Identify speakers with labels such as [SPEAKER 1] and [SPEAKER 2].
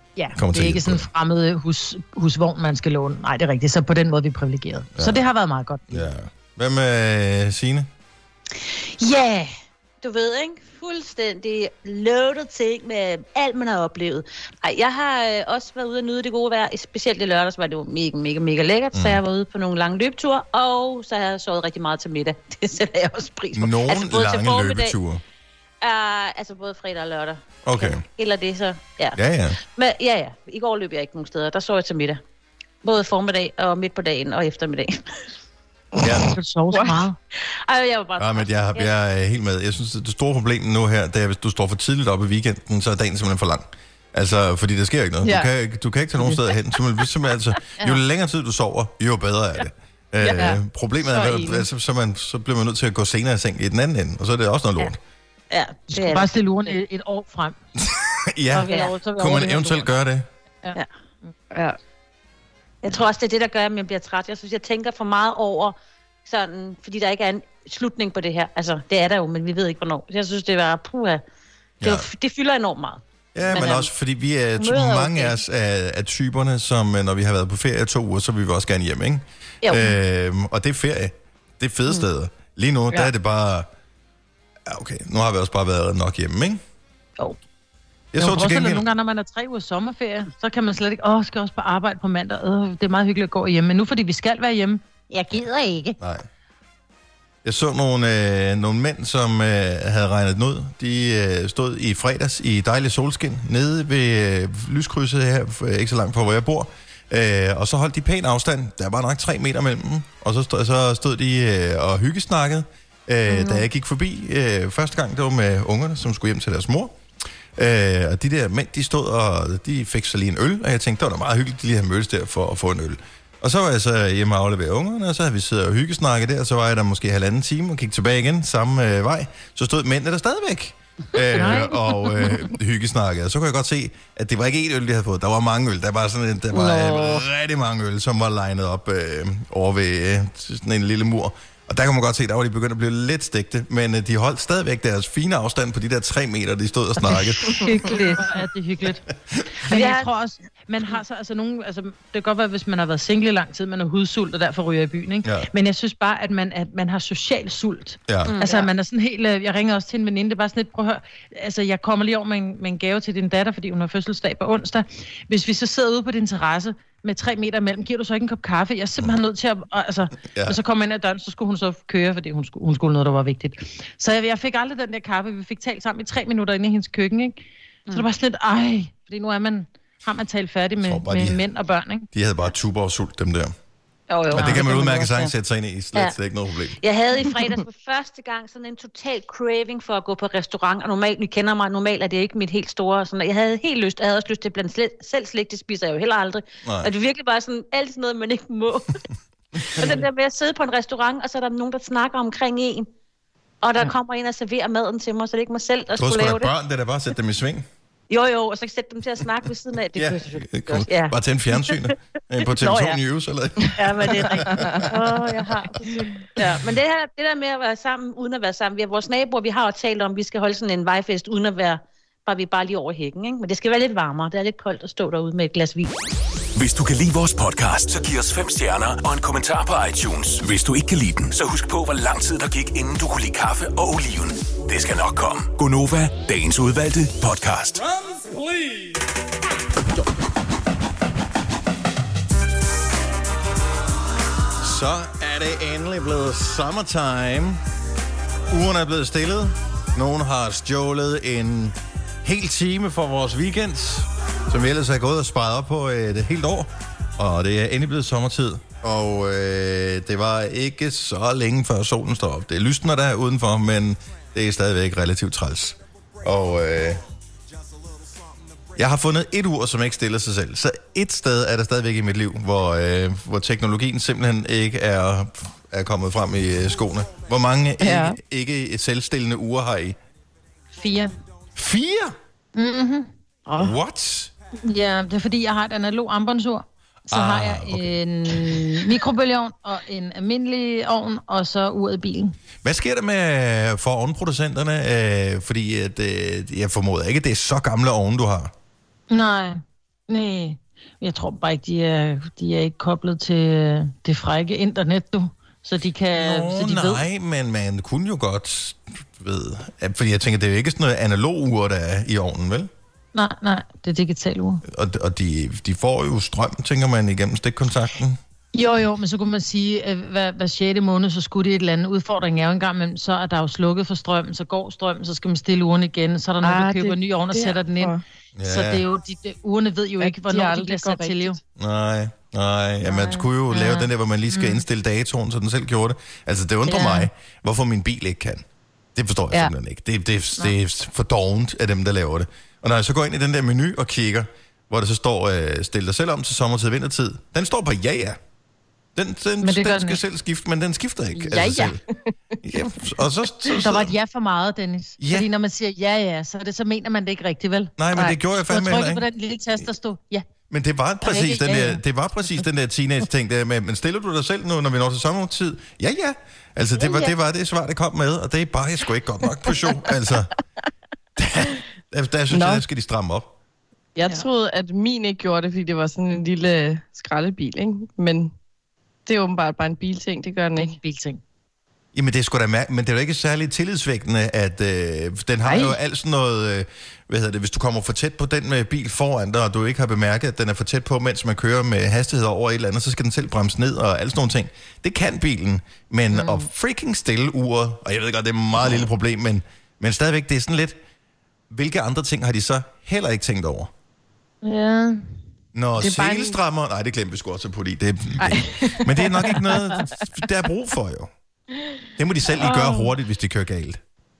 [SPEAKER 1] Ja,
[SPEAKER 2] Kommer
[SPEAKER 1] det
[SPEAKER 2] til
[SPEAKER 1] er
[SPEAKER 2] at
[SPEAKER 1] ikke sådan en fremmed hus, husvogn, man skal låne. Nej, det er rigtigt. Så på den måde er vi privilegeret.
[SPEAKER 2] Ja.
[SPEAKER 1] Så det har været meget godt.
[SPEAKER 2] Ja. Hvad med Signe?
[SPEAKER 3] Ja, du ved, ikke? Fuldstændig loaded ting med alt, man har oplevet. Ej, jeg har øh, også været ude og nyde det gode vejr. Specielt i lørdags var det jo mega, mega, mega lækkert. Mm. Så jeg var ude på nogle lange løbeture, og så har jeg sovet rigtig meget til middag. Det sætter jeg også pris på.
[SPEAKER 2] Nogle
[SPEAKER 3] altså, til
[SPEAKER 2] lange løbeture.
[SPEAKER 3] Uh, altså både fredag og lørdag.
[SPEAKER 2] Okay.
[SPEAKER 3] Eller det så, ja.
[SPEAKER 2] Ja, ja.
[SPEAKER 3] Men, ja, ja. I går løb jeg ikke nogen steder. Der så jeg til middag. Både formiddag og midt på dagen og eftermiddag.
[SPEAKER 2] ja.
[SPEAKER 1] Du sover så meget.
[SPEAKER 3] Ej, jeg var bare...
[SPEAKER 2] Ja, men jeg, jeg er helt med. Jeg synes, det store problem nu her, det er, hvis du står for tidligt op i weekenden, så er dagen simpelthen for lang. Altså, fordi der sker ikke noget.
[SPEAKER 4] Ja.
[SPEAKER 2] Du, kan, ikke- du kan ikke tage nogen steder hen. Simpelthen, simpelthen, altså, jo længere tid du sover, jo bedre er det.
[SPEAKER 4] Ja.
[SPEAKER 2] Øh, problemet
[SPEAKER 4] Så
[SPEAKER 2] er, at altså, så, man, så bliver man nødt til at gå senere i seng i den anden ende, og så er det også noget lort.
[SPEAKER 3] Ja,
[SPEAKER 1] Du
[SPEAKER 3] det
[SPEAKER 1] skulle
[SPEAKER 3] er
[SPEAKER 1] bare stille uren et, et år frem.
[SPEAKER 2] Ja,
[SPEAKER 1] Så vi
[SPEAKER 3] Ja.
[SPEAKER 1] over- så vi
[SPEAKER 2] kunne man eventuelt gøre det?
[SPEAKER 4] Ja.
[SPEAKER 3] Jeg tror også, det er det, der gør, at jeg bliver træt. Jeg synes, jeg tænker for meget over sådan, fordi der ikke er en slutning på det her. Altså, det er der jo, men vi ved ikke, hvornår. Så jeg synes, det var puha. Det,
[SPEAKER 2] Ja.
[SPEAKER 3] ja. det fylder enormt meget.
[SPEAKER 2] Ja, men,
[SPEAKER 3] Men, øhm,
[SPEAKER 2] også fordi vi er
[SPEAKER 3] er
[SPEAKER 2] mange
[SPEAKER 3] okay.
[SPEAKER 2] af os er, er typerne, som øh, når vi har været på ferie to uger, så vil vi også gerne hjem, ikke?
[SPEAKER 3] Jo.
[SPEAKER 2] Øhm, og det er ferie. Det er fede mm. steder. Lige nu, ja. der
[SPEAKER 4] Ja.
[SPEAKER 2] er det bare... Ja, okay, nu har vi også bare været nok hjemme, ikke?
[SPEAKER 3] Jo.
[SPEAKER 2] Jeg så til gengæld...
[SPEAKER 1] nogle gange, når man er tre uger sommerferie, så kan man slet ikke, åh, skal jeg også på arbejde på mandag. Øh, det er meget hyggeligt at gå hjemme. Men nu, fordi vi skal være hjemme,
[SPEAKER 3] Jeg gider ikke.
[SPEAKER 2] Nej. Jeg så nogle, øh, nogle mænd, som øh, havde regnet den ud. De øh, stod i fredags i dejlig solskin nede ved øh, lyskrydset her, for, ikke så langt fra, hvor jeg bor. Øh, og så holdt de pæn afstand. Der var nok tre meter mellem dem. Og så stod, så stod de øh, og hyggesnakkede. Øh. Da jeg gik forbi øh, første gang, det var med ungerne, som skulle hjem til deres mor. Øh, og de der mænd, de stod og de fik så lige en øl, og jeg tænkte, det var da meget hyggeligt, de lige havde mødtes der for at få en øl. Og så var jeg så hjemme og aflevere ungerne, og så havde vi siddet og hyggesnakket der, og så var jeg der måske halvanden time og gik tilbage igen samme øh, vej. Så stod mændene der stadigvæk øh, og øh, hyggesnakkede. Og så kunne jeg godt se, at det var ikke én øl, de havde fået. Der var mange øl. Der var, sådan en, der var øh, rigtig mange øl, som var legnet op øh, over ved øh, sådan en lille mur. Og der kan man godt se, der var de begyndt at blive lidt stegte, men øh, de holdt stadigvæk deres fine afstand på de der tre meter, de stod og snakkede.
[SPEAKER 1] hyggeligt. Ja, det er hyggeligt. Men
[SPEAKER 3] Ja.
[SPEAKER 1] jeg tror også, man har så, altså nogen, altså, det kan godt være, hvis man har været single i lang tid, man er hudsult og derfor ryger i byen, ikke?
[SPEAKER 2] Ja.
[SPEAKER 1] Men jeg synes bare, at man, at man har social sult.
[SPEAKER 2] Ja.
[SPEAKER 1] Mm, altså, man er sådan helt, øh, jeg ringer også til en veninde, det er bare sådan lidt, prøv at høre, altså, jeg kommer lige over med en, med en gave til din datter, fordi hun har fødselsdag på onsdag. Hvis vi så sidder ude på din terrasse med tre meter imellem, giver du så ikke en kop kaffe? Jeg er simpelthen nødt til at, og, altså,
[SPEAKER 2] Ja.
[SPEAKER 1] og så kom jeg ind ad døren, så skulle hun så køre, fordi hun skulle, hun skulle noget, der var vigtigt. Så jeg, jeg fik aldrig den der kaffe, vi fik talt sammen i tre minutter inde i hendes køkken, ikke? Så det var sådan lidt, ej, fordi nu er man, har man talt færdig med,
[SPEAKER 2] bare,
[SPEAKER 1] med
[SPEAKER 2] de-
[SPEAKER 1] mænd og børn, ikke?
[SPEAKER 2] De havde bare tuber og sult, dem der.
[SPEAKER 3] Jo, jo.
[SPEAKER 2] Og det kan man
[SPEAKER 1] også,
[SPEAKER 2] sagtens
[SPEAKER 1] ja.
[SPEAKER 2] sætte sig ind i. Slet,
[SPEAKER 3] Ja.
[SPEAKER 2] ikke noget problem.
[SPEAKER 3] Jeg havde i fredags for første gang sådan en total craving for at gå på restaurant, og normalt, I kender mig, normalt er det ikke mit helt store, sådan, jeg havde helt lyst, jeg havde også lyst til at blande slet, selv slik, det spiser jeg jo heller aldrig.
[SPEAKER 2] Nej.
[SPEAKER 3] Og det er virkelig bare sådan, alt sådan noget, man ikke må. og den der med at sidde på en restaurant, og så er der nogen, der snakker omkring en, og der kommer en og serverer maden til mig, så det er ikke mig selv, der
[SPEAKER 2] Du har
[SPEAKER 3] skulle
[SPEAKER 2] sgu da
[SPEAKER 3] lave det.
[SPEAKER 2] børn, det er da bare sætte dem i sving.
[SPEAKER 3] Jo, jo, og så sætte dem til at snakke ved siden af. Det
[SPEAKER 2] ja,
[SPEAKER 3] kunne jeg selvfølgelig
[SPEAKER 2] det
[SPEAKER 3] godt. Ja.
[SPEAKER 2] Bare tænde fjernsynet øh, på TV2
[SPEAKER 3] Nå, ja.
[SPEAKER 2] News, eller
[SPEAKER 3] Ja, men det er rigtigt. Åh, oh, jeg har. Ja, men det her, det der med at være sammen, uden at være sammen. Vi har vores naboer, vi har jo talt om, at vi skal holde sådan en vejfest, uden at være, bare vi bare lige over hækken, ikke? Men det skal være lidt varmere. Det er lidt koldt at stå derude med et glas vin.
[SPEAKER 5] Hvis du kan lide vores podcast, så giv os fem stjerner og en kommentar på iTunes. Hvis du ikke kan lide den, så husk på, hvor lang tid der gik, inden du kunne lide kaffe og oliven. Det skal nok komme. Gonova, dagens udvalgte podcast.
[SPEAKER 2] Så er det endelig blevet summertime. Ugerne er blevet stillet. Nogen har stjålet en hel time for vores weekend, som vi ellers har gået og sparet op på et helt år. Og det er endelig blevet sommertid. Og øh, det var ikke så længe før solen står op. Det lysner der udenfor, men det er stadigvæk relativt træls. Og øh, jeg har fundet et ur, som ikke stiller sig selv. Så et sted er der stadigvæk i mit liv, hvor, øh, hvor teknologien simpelthen ikke er, er kommet frem i øh, skoene. Hvor mange
[SPEAKER 4] Ja.
[SPEAKER 2] ikke, ikke selvstillende uger har I?
[SPEAKER 1] fire.
[SPEAKER 2] Fire?
[SPEAKER 1] Mm-hmm.
[SPEAKER 2] What?
[SPEAKER 1] Ja, det er fordi, jeg har et analog armbåndsur. Så
[SPEAKER 2] Ah,
[SPEAKER 1] har jeg en mikrobølgeovn og en almindelig ovn, og så uret i bilen.
[SPEAKER 2] Hvad sker der med for ovnproducenterne? Øh, fordi at, øh, jeg formoder ikke, at det er så gamle ovne, du har.
[SPEAKER 1] Nej, nej. Jeg tror bare ikke, de er, de er ikke koblet til øh, det frække internet, du. Så de kan,
[SPEAKER 2] Nå,
[SPEAKER 1] så de ved.
[SPEAKER 2] nej, men man kunne jo godt ved... Fordi jeg tænker, det er jo ikke sådan noget analog ur, der er i ovnen, vel?
[SPEAKER 1] Nej, nej, det er digital ur.
[SPEAKER 2] Og, og de, de får jo strøm, tænker man, igennem stikkontakten.
[SPEAKER 1] Jo, jo, men så kunne man sige, at hver, hver 6. måned, så skulle det et eller andet udfordring er jo engang, men så er der jo slukket for strøm, så går strøm, så skal man stille uren igen, så er der nogen, der
[SPEAKER 4] Ah,
[SPEAKER 1] køber
[SPEAKER 4] det
[SPEAKER 1] en ny ovn og sætter den ind.
[SPEAKER 2] Ja.
[SPEAKER 1] Så det er jo, de, de, urene ved jo ikke,
[SPEAKER 4] de
[SPEAKER 1] hvornår de,
[SPEAKER 4] aldrig
[SPEAKER 1] bliver sat til jo.
[SPEAKER 4] rigtigt.
[SPEAKER 2] Nej, nej. Ja, man skulle jo lave den der, hvor man lige skal indstille datoen, så den selv gjorde det. Altså, det undrer
[SPEAKER 1] Ja.
[SPEAKER 2] mig, hvorfor min bil ikke kan. Det forstår jeg
[SPEAKER 4] Ja.
[SPEAKER 2] simpelthen ikke. Det, det, det er for dovent af dem, der laver det. Og når jeg så går ind i den der menu og kigger, hvor der så står, øh, stil dig selv om til sommertid og vintertid, den står på ja, ja. Den, den,
[SPEAKER 1] Men det
[SPEAKER 2] den
[SPEAKER 1] den
[SPEAKER 2] skal
[SPEAKER 1] ikke.
[SPEAKER 2] selv skifte, men den skifter ikke
[SPEAKER 4] Ja,
[SPEAKER 2] sig
[SPEAKER 4] ja.
[SPEAKER 2] ja. Og så, så, så,
[SPEAKER 1] Der var et ja for meget, Dennis.
[SPEAKER 2] Ja.
[SPEAKER 1] Fordi når man siger ja, ja, så, det, så mener man det ikke rigtigt, vel?
[SPEAKER 2] Nej, men det gjorde jeg fandme heller
[SPEAKER 1] trykket på
[SPEAKER 2] ikke.
[SPEAKER 1] den lille tast, der stod ja.
[SPEAKER 2] Men det var præcis den der, det var præcis den der teenage-ting der med, men stiller du dig selv nu, når vi når til sommertid? Ja, ja. Altså, det var,
[SPEAKER 1] ja.
[SPEAKER 2] det var det svar, det kom med, og det er bare sgu ikke godt nok på show. Altså, der, der, der synes
[SPEAKER 4] Nå.
[SPEAKER 2] jeg, der skal de stramme op.
[SPEAKER 4] Jeg
[SPEAKER 1] Ja.
[SPEAKER 4] troede, at min ikke gjorde det, fordi det var sådan en lille skraldebil, ikke? Men det er åbenbart bare en bilting, det gør den ikke.
[SPEAKER 1] en bilting.
[SPEAKER 2] Jamen, det er sgu da mær- men det er jo ikke særlig tillidsvægtende, at øh, den har
[SPEAKER 4] Ej.
[SPEAKER 2] jo alt sådan noget, øh, hvad hedder det, hvis du kommer for tæt på den med bil foran dig, og du ikke har bemærket, at den er for tæt på, mens man kører med hastighed over et eller andet, så skal den selv bremse ned og alt sådan nogle ting. Det kan bilen, men mm. at freaking stille uret, og jeg ved godt, det er et meget lille problem, men, men stadigvæk, det er sådan lidt, hvilke andre ting har de så heller ikke tænkt over?
[SPEAKER 1] Ja.
[SPEAKER 2] Når
[SPEAKER 4] Det er bare
[SPEAKER 2] selestrammer... Nej, det glemte vi sgu også på, det, det, Men det er nok ikke noget, der er brug for, jo. Det må de selv lige gøre hurtigt, hvis de kører galt.